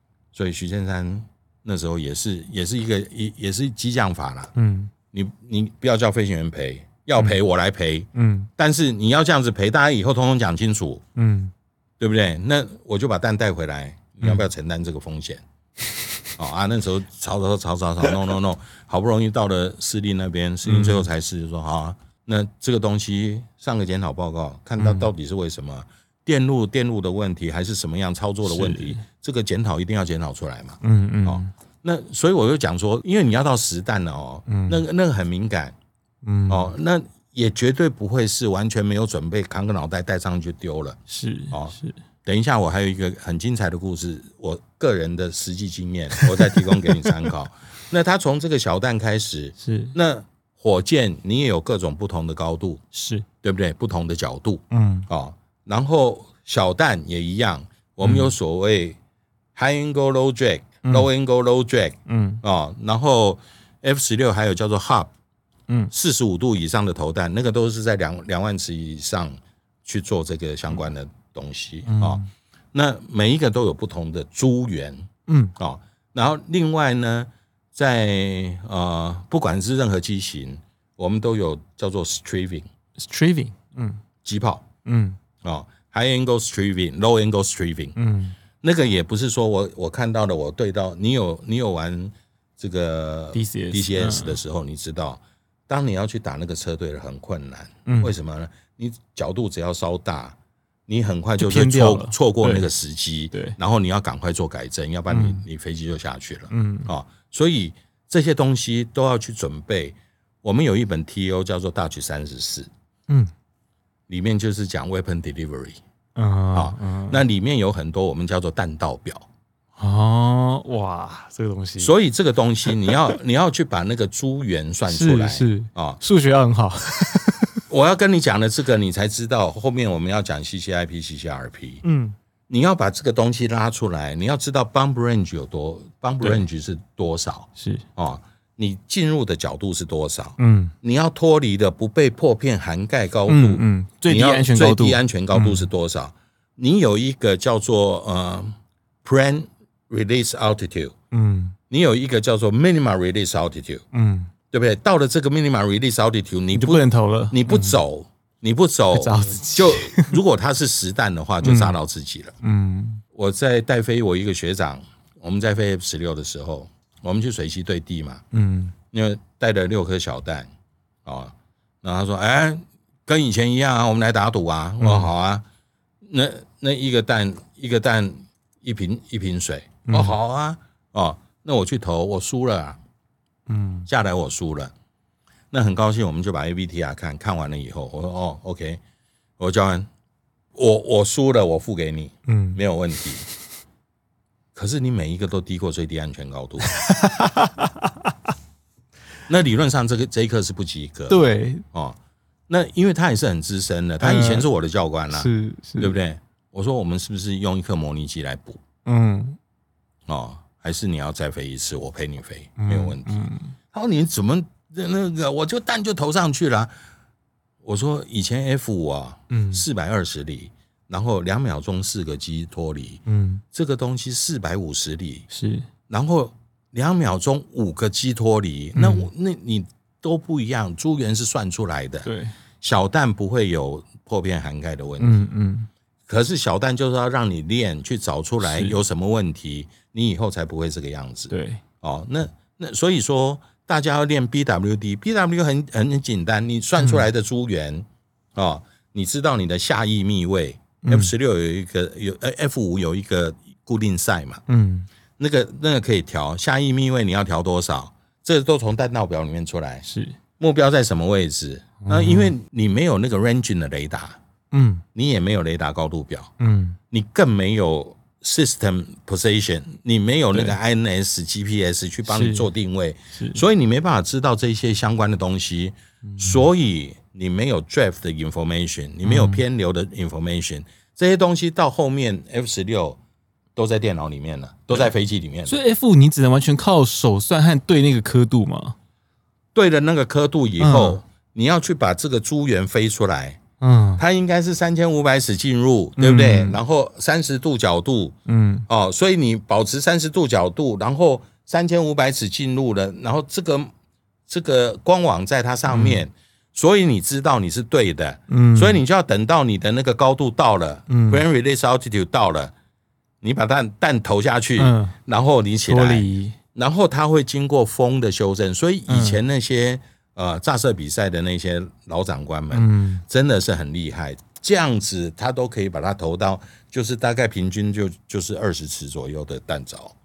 所以徐建山那时候也是也是一个也也是激将法啦。嗯你你不要叫飞行员赔，要赔我来赔，嗯但是你要这样子赔，大家以后通通讲清楚，嗯对不对？那我就把蛋带回来，你要不要承担这个风险？哦啊，那时候吵吵吵吵吵，no no no，好不容易到了司令那边，司令最后才是说好啊，那这个东西上个检讨报告，看到到底是为什么电路电路的问题，还是什么样操作的问题，这个检讨一定要检讨出来嘛。嗯嗯哦那所以我就讲说，因为你要到实弹了哦，那个那个很敏感嗯，哦，那也绝对不会是完全没有准备，扛个脑袋带上去丢了。是哦是，等一下，我还有一个很精彩的故事，我个人的实际经验， 我再提供给你参考。那他从这个小弹开始，是那火箭你也有各种不同的高度，是，对不对？不同的角度嗯哦。然后小弹也一样，我们有所谓 high angle low drag、low angle low drag 嗯哦，然后 F 十六还有叫做 hub，嗯四十五度以上的投弹，那个都是在两两万尺以上去做这个相关的东西啊、哦。那每一个都有不同的株源嗯啊、哦。然后另外呢，在呃，不管是任何机型，我们都有叫做 striving ，striving，嗯机炮嗯啊、哦、，high angle striving、low angle striving，嗯那个也不是说我我看到的，我对到你有你有玩这个 DCS DCS 的时候，你知道，当你要去打那个车队了很困难，嗯为什么呢？你角度只要稍大，你很快就就偏会掉错了错过那对个时机，对然后你要赶快做改正，要不然你、你飞机就下去了嗯啊、哦所以这些东西都要去准备。我们有一本 TO 叫做《大局三十四》，嗯里面就是讲 weapon delivery，、啊好那里面有很多我们叫做弹道表。哦哇，这个东西所以这个东 西，你要你要去把那个猪源算出来。是是啊、数学要很好，我要跟你讲的这个，你才知道后面我们要讲 CCIP、CCRP。嗯你要把这个东西拉出来，你要知道 bump range 有多，bump range 是多少是啊、哦？你进入的角度是多少？嗯你要脱离的不被破片涵盖高度，嗯嗯，最你低要安全高度嗯最低，安全高度是多少？你有一个叫做呃 plan release altitude，嗯你有一个叫做 minimum release altitude。嗯，对不对？到了这个 minimum release altitude，你你就不不能投了，你不走，你 不走会砸到自己就如果它是实弹的话，就炸到自己了。嗯我在带飞我一个学长，我们在飞 F 十六的时候，我们去水西对地嘛，嗯因为带了六颗小弹啊、哦然后他说：“哎，跟以前一样啊，我们来打赌啊。”我说：“好啊。那那一个蛋一个蛋一瓶一瓶水，哦，好啊，哦，那我去投，我输了、啊。”嗯下来我输了，那很高兴，我们就把 A B T R 看看完了以后，我说哦，OK，我说教官，我我输了，我付给你，嗯，没有问题。 可是你每一个都低过最低安全 高度，那理论上这个这一课是不及格，对，哦。那因为他也是很资深的，他以前是我的教官啦，嗯是是，对不对？我说我们是不是用一颗模拟机来补嗯哦？还是你要再飞一次，我陪你飞，嗯没有问题。嗯他说你怎么那那个，我就蛋就投上去了。我说以前 F 五啊，嗯四百二十里，然后两秒钟四个机脱离，嗯这个东西四百五十里，是，然后两秒钟嗯五个机脱离，那我那你都不一样，猪源是算出来的，对，小弹不会有破片涵盖的问题。嗯嗯，可是小弹就是要让你练，去找出来是有什么问题，你以后才不会这个样子。对，哦，那那所以说大家要练 BWD，BW 很很很简单，你算出来的珠圆、嗯哦，你知道你的下翼密位、F 十六有一个有呃 F 五有一个固定赛嘛，嗯那个那个可以调下翼密位你要调多少，这都从弹道表里面出来，是，目标在什么位置？那、因为你没有那个 range 的雷达，嗯你也没有雷达高度表，嗯你更没有 system position，你没有那对个 INS GPS 去帮你是做定位是，所以你没办法知道这些相关的东西，嗯所以你没有 draft 的 information，你没有偏流的 information，、这嗯些东西到后面 F 十六都在电脑里面了，都在飞机里面了。所以 F 五你只能完全靠手算和对那个刻度嘛，对了那个刻度以后，你要去把这个珠圆飞出来，嗯它应该是三千五百尺进入，对不对？嗯然后三十度角度，嗯哦，所以你保持三十度角度，然后三千五百尺进入了，然后这个这个光网在它上面，所以你知道你是对的，嗯，所以你就要等到你的那个高度到了、g r a n d release altitude 到了，你把弹弹投下去，嗯然后你起脱来，离然后它会经过风的修正，所以以前那些、呃炸射比赛的那些老长官们，嗯真的是很厉害。这样子他都可以把它投到，就是大概平均就就是二十尺左右的弹着。